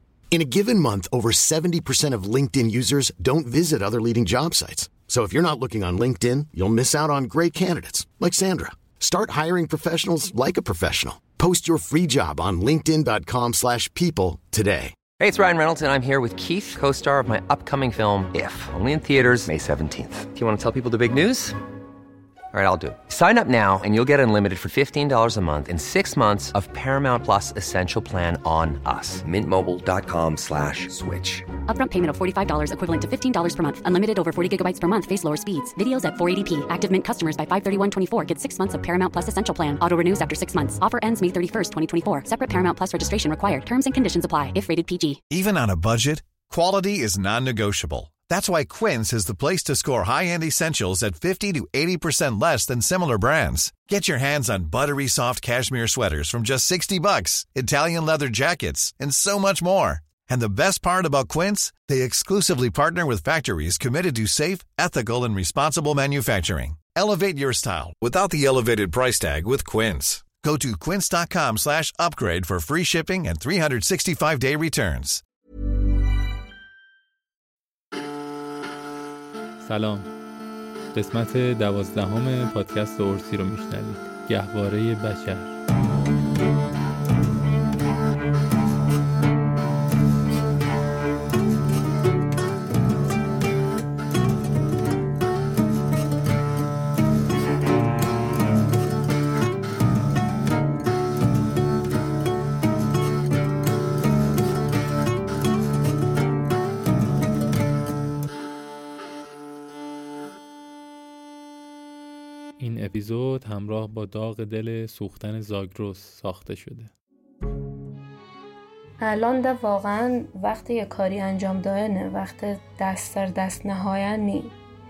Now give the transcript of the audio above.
In a given month, over 70% of LinkedIn users don't visit other leading job sites. So if you're not looking on LinkedIn, you'll miss out on great candidates like Sandra. Start hiring professionals like a professional. Post your free job on linkedin.com/people today. Hey, it's Ryan Reynolds, and I'm here with Keith, co star of my upcoming film, If, only in theaters, May 17th. Do you want to tell people the big news? All right, I'll do it. Sign up now and you'll get unlimited for $15 a month in six months of Paramount Plus Essential Plan on us. Mintmobile.com slash switch. Upfront payment of $45 equivalent to $15 per month. Unlimited over 40 gigabytes per month. Face lower speeds. Videos at 480p. Active Mint customers by 531.24 get six months of Paramount Plus Essential Plan. Auto renews after six months. Offer ends May 31st, 2024. Separate Paramount Plus registration required. Terms and conditions apply if rated PG. Even on a budget, quality is non-negotiable. That's why Quince is the place to score high-end essentials at 50 to 80% less than similar brands. Get your hands on buttery soft cashmere sweaters from just 60 bucks, Italian leather jackets, and so much more. And the best part about Quince, they exclusively partner with factories committed to safe, ethical, and responsible manufacturing. Elevate your style without the elevated price tag with Quince. Go to quince.com slash upgrade for free shipping and 365-day returns. سلام. قسمت دوازدهم پادکست اورسی رو میشنوید. گهواره بشر. همراه با داغ دل سوختن زاگروس ساخته شده. الان ده واقعا وقت یه کاری انجام داینه وقت دست در دست نهایه